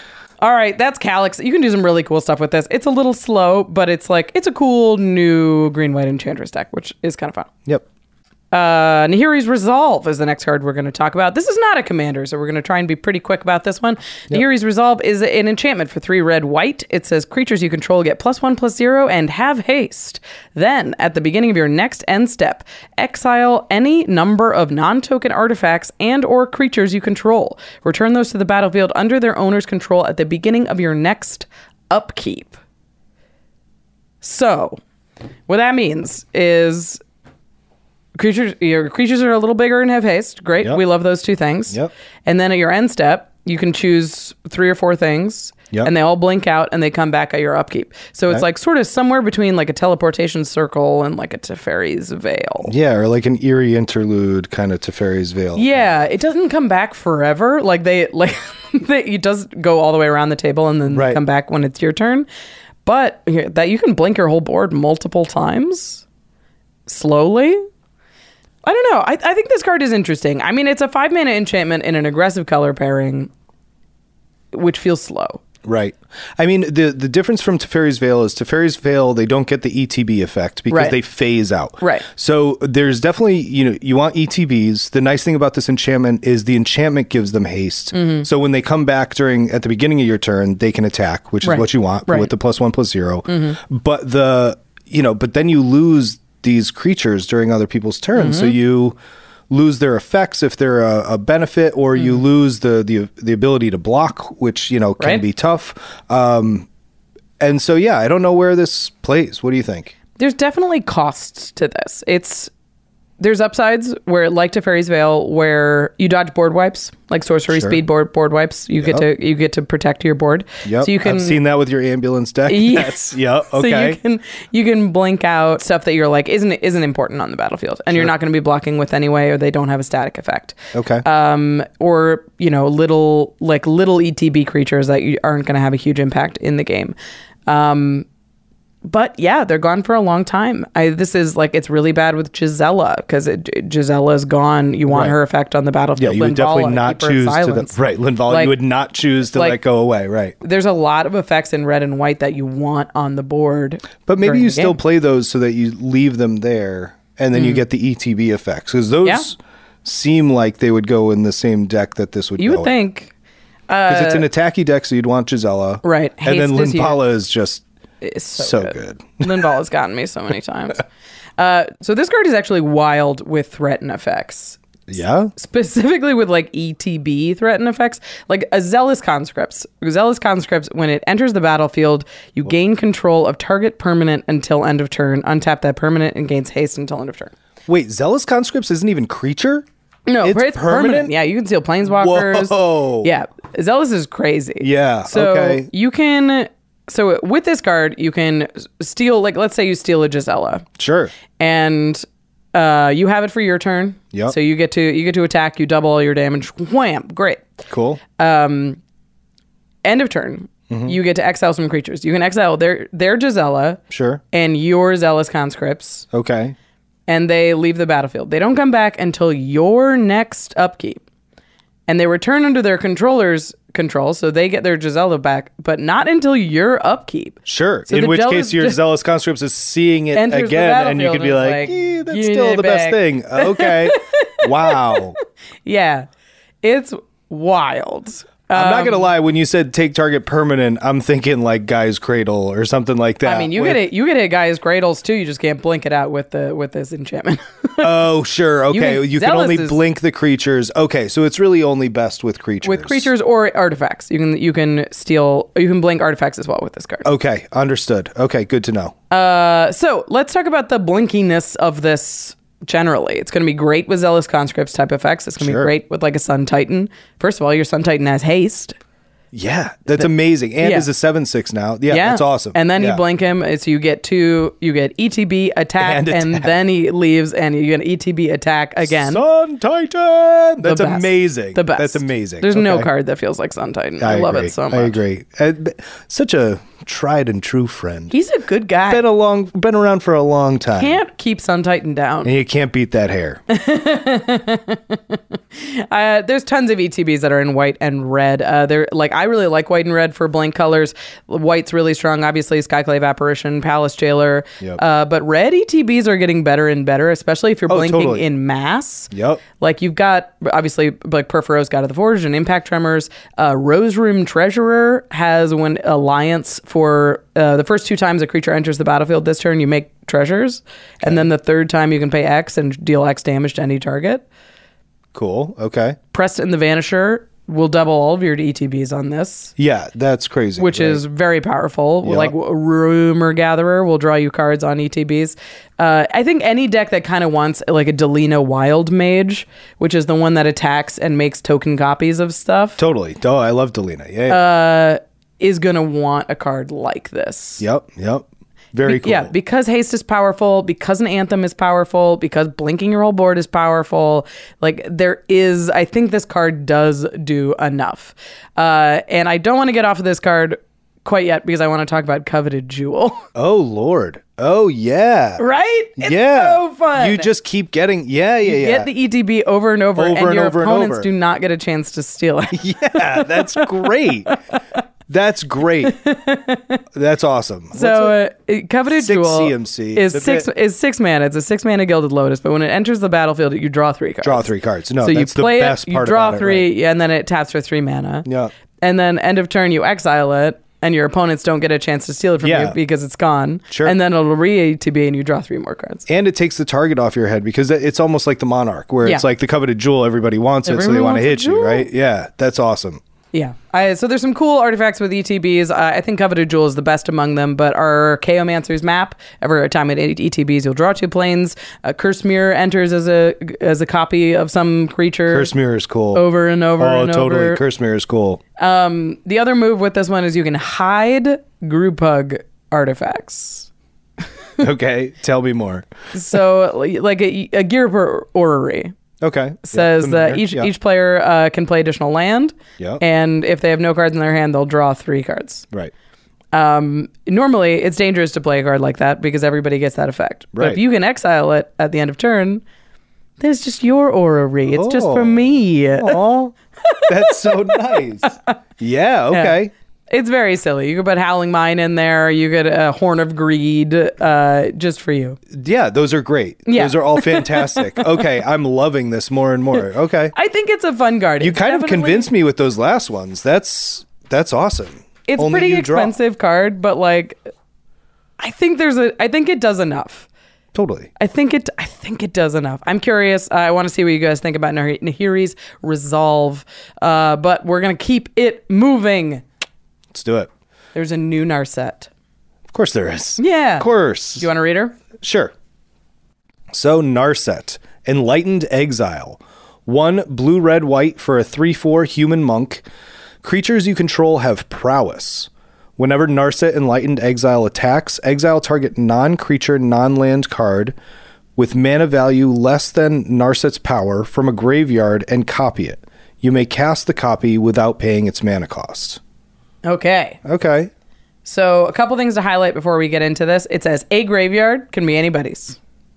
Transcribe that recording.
All right, that's Calyx. You can do some really cool stuff with this. It's a little slow, but it's like, it's a cool new green, white, enchantress deck, which is kind of fun. Yep. Uh, Nahiri's Resolve is the next card we're going to talk about. This is not a commander, so we're going to try and be pretty quick about this one. Nahiri's Resolve is an enchantment for three red white. It says creatures you control get plus one, plus zero, and have haste. Then, at the beginning of your next end step, exile any number of non-token artifacts and or creatures you control. Return those to the battlefield under their owner's control at the beginning of your next upkeep. So, what that means is creatures your creatures are a little bigger and have haste. Great. Yep. We love those two things. Yep. And then at your end step, you can choose three or four things. Yep. And they all blink out and they come back at your upkeep. So it's Okay. like sort of somewhere between like a teleportation circle and like a Teferi's veil. Yeah, or like an eerie interlude kind of Teferi's Veil. Yeah, it doesn't come back forever. Like they like they, it does go all the way around the table and then Right. come back when it's your turn. But yeah, that you can blink your whole board multiple times slowly. I don't know. I, I think this card is interesting. I mean, it's a five mana enchantment in an aggressive color pairing, which feels slow. Right. I mean, the the difference from Teferi's Veil is Teferi's Veil, they don't get the ETB effect because Right. they phase out. Right. So there's definitely, you know, you want ETBs. The nice thing about this enchantment is the enchantment gives them haste. Mm-hmm. So when they come back during, at the beginning of your turn, they can attack, which Right. is what you want Right. Mm-hmm. with the plus one, plus 0 But the, you know, but then you lose these creatures during other people's turns. Mm-hmm. So you lose their effects if they're a, a benefit or you Mm-hmm. lose the, the the ability to block which you know can Right. be tough um and so yeah i don't know where this plays what do you think there's definitely costs to this. It's there's upsides where like to Fairy's Veil where you dodge board wipes, like sorcery Sure. speed board board wipes. You get Yep. to you get to protect your board. Yep. So you can I've seen that with your ambulance deck. Yes. Yep. So you Okay. can you can blink out stuff that you're like isn't isn't important on the battlefield and you're not going to be blocking with anyway or they don't have a static effect. okay. Um, or you know, little like little ETB creatures that you aren't going to have a huge impact in the game. Um, but yeah, they're gone for a long time. I this is like it's really bad with Gisela because Gisella's gone. You want Right. her effect on the yeah, battlefield. you would definitely Linvala, not Keeper of choose to Silence. the, right, Linval. Like, you would not choose to like- let go away, right? There's a lot of effects in red and white that you want on the board. But maybe during you the still game. Mm. play those so that you leave them there, and then you get the ETB effects because those Yeah. seem like they would go in the same deck that this would. You go would think uh, because it's an attacky deck, so you'd want Gisela, Right. And then Haste is Uh, huge. Limpala is just It's so, So good. Linval has gotten me so many times. Uh, so this card is actually wild with threaten effects, yeah, specifically with like E ETB threaten effects, like a zealous conscripts. Zealous conscripts, when it enters the battlefield, you gain control of target permanent until end of turn. Untap that permanent and gains haste until end of turn. Wait, zealous conscripts isn't even creature. No, It's permanent? Yeah, you can steal planeswalkers. Whoa. Yeah, zealous is crazy. Yeah, So okay. you can. So with this card, you can steal. Like, let's say you steal a Gisela. Sure. and uh, you have it for your turn. Yep. So you get to you get to attack. You double all your damage. Wham! Great. Cool. Uh, End of turn. You get to exile some creatures. You can exile their their Gisela sure. and your zealous conscripts, Okay. and they leave the battlefield. They don't come back until your next upkeep, and they return under their controller's control. So they get their Gisela back, but not until your upkeep. Sure. So In the which jealous- case, your zealous conscripts is seeing it Enters the again, and you battlefield could be and is like, like, "Eh, "That's "You still need the best back." thing." Uh, Okay. wow. Yeah, it's wild. Uh, I'm not Um, gonna lie. When you said take target permanent, I'm thinking like Guy's Cradle or something like that. I mean, you with- get it. You get it, guys. Cradles too. You just can't blink it out with the with this enchantment. Oh, sure. Okay. You can- can, only zealous is- blink the creatures. Okay, so it's really only best with creatures. with creatures or artifacts, you can you can steal. You can blink artifacts as well with this card. Okay, understood. Okay, good to know. Uh, so let's talk about the blinkiness of this. Generally, it's going to be great with zealous conscripts type effects. It's going to Sure. be great with like a sun titan. First of all, your sun titan has haste. yeah, that's amazing. And yeah. is a seven six now. Yeah, that's awesome. And then Yeah. you blink him, and so you get two. You get ETB attack, And and, attack. then he leaves, and you get an ETB attack again. Sun The Titan. That's best. amazing. The best. That's amazing. There's no Okay. card that feels like Sun Titan. I, love agree. it so much. I agree. Uh, b- such a tried and true friend. He's a good guy. been a long, been around for a long time. can't keep Sun Titan down. and you can't beat that hair. Uh, there's tons of ETBs that are in white and red. Uh, they're like I really like white and red for blank colors. White's really strong, obviously. Skyclave Apparition, Palace Jailer. Yep. Uh, but red ETBs are getting better and better, especially if you're Oh, blinking totally. in mass. Yep. Like you've got obviously like Perforos, God of the Forge, and Impact Tremors. Uh, Rose Room Treasurer has when alliance for uh, the first two times a creature enters the battlefield this turn, you make treasures, and then the third time you can pay X and deal X damage to any target. cool. Okay. Preston the Vanisher will double all of your ETBs on this, Yeah, that's crazy. which right? is very powerful. Yeah. Like w- rumor gatherer will draw you cards on ETBs. Uh, I think any deck that kind of wants like a Delina Wild Mage, which is the one that attacks and makes token copies of stuff, totally. Oh, I love Delina. Yeah. Uh, yeah. is gonna want a card like this. yep. Yep. Very Be- cool. Yeah, because haste is powerful, because an anthem is powerful, because blinking your whole board is powerful. Like there is, I think this card does do enough. Uh, and I don't want to get off of this card quite yet because I want to talk about coveted jewel. oh Lord. Oh yeah. right? It's yeah. so fun. You just keep getting. Yeah. Yeah. Yeah. get the ETB over and over, Over and and your over and opponents over. do not get a chance to steal it. yeah. That's great. that's great. That's awesome. What's So uh, coveted Six jewel CMC. is It's a six bit- is six mana. It's a six mana gilded lotus. But when it enters the battlefield, you draw three cards. Draw three cards. No, so you that's the play best it. part You draw about it, three, yeah, and then it taps for three mana. Yeah. And then end of turn, you exile it, and your opponents don't get a chance to steal it from Yeah. you because it's gone. Sure. And then it'll re ATB, and you draw three more cards. and it takes the target off your head because it's almost like the monarch where it's Yeah. like the coveted jewel everybody wants it so they Everyone want to hit wants a you jewel. right yeah that's awesome Yeah. I, so there's some cool artifacts with ETBs. Uh, I think Coveted Jewel is the best among them, but our Chaomancer's map, every time it ETBs, you'll draw two planes. A Curse Mirror enters as a as a copy of some creature. curse mirror is cool Over and over oh and totally over. curse mirror is cool The other move with this one is you can hide group hug artifacts. okay tell me more So, li- like a, a gear or- orrery okay says Yeah, that familiar. each Yeah. each player uh, can play additional land, Yeah. and if they have no cards in their hand, they'll draw three cards. right Normally, it's dangerous to play a card like that because everybody gets that effect. But Right. if you can exile it at the end of turn, then it's just your orrery. It's just Oh. for me. oh that's so nice yeah okay It's very silly. You could put Howling Mine in there. You could a Horn of Greed uh, just for you. yeah. those are great Yeah. those are all fantastic okay i'm loving this more and more okay I think it's a fun card. you kind of convinced me with those last ones that's that's awesome It's Only pretty you draw. expensive card, but like, I think there's a. I think it does enough. totally I think it. I think it does enough. I'm curious. I want to see what you guys think about Nah- Nahiri's resolve. Uh, but we're gonna keep it moving. let's do it There's a new Narset. Of course there is. Yeah. Of course. Do you want to read her? sure. So Narset, enlightened exile. One blue, red, white for a 3 4 human monk. Creatures you control have prowess. Whenever Narset Enlightened Exile attacks, exile target non creature, non land card with mana value less than Narset's power from a graveyard and copy it. You may cast the copy without paying its mana cost. Okay. Okay. So a couple things to highlight before we get into this. It says a graveyard can be anybody's.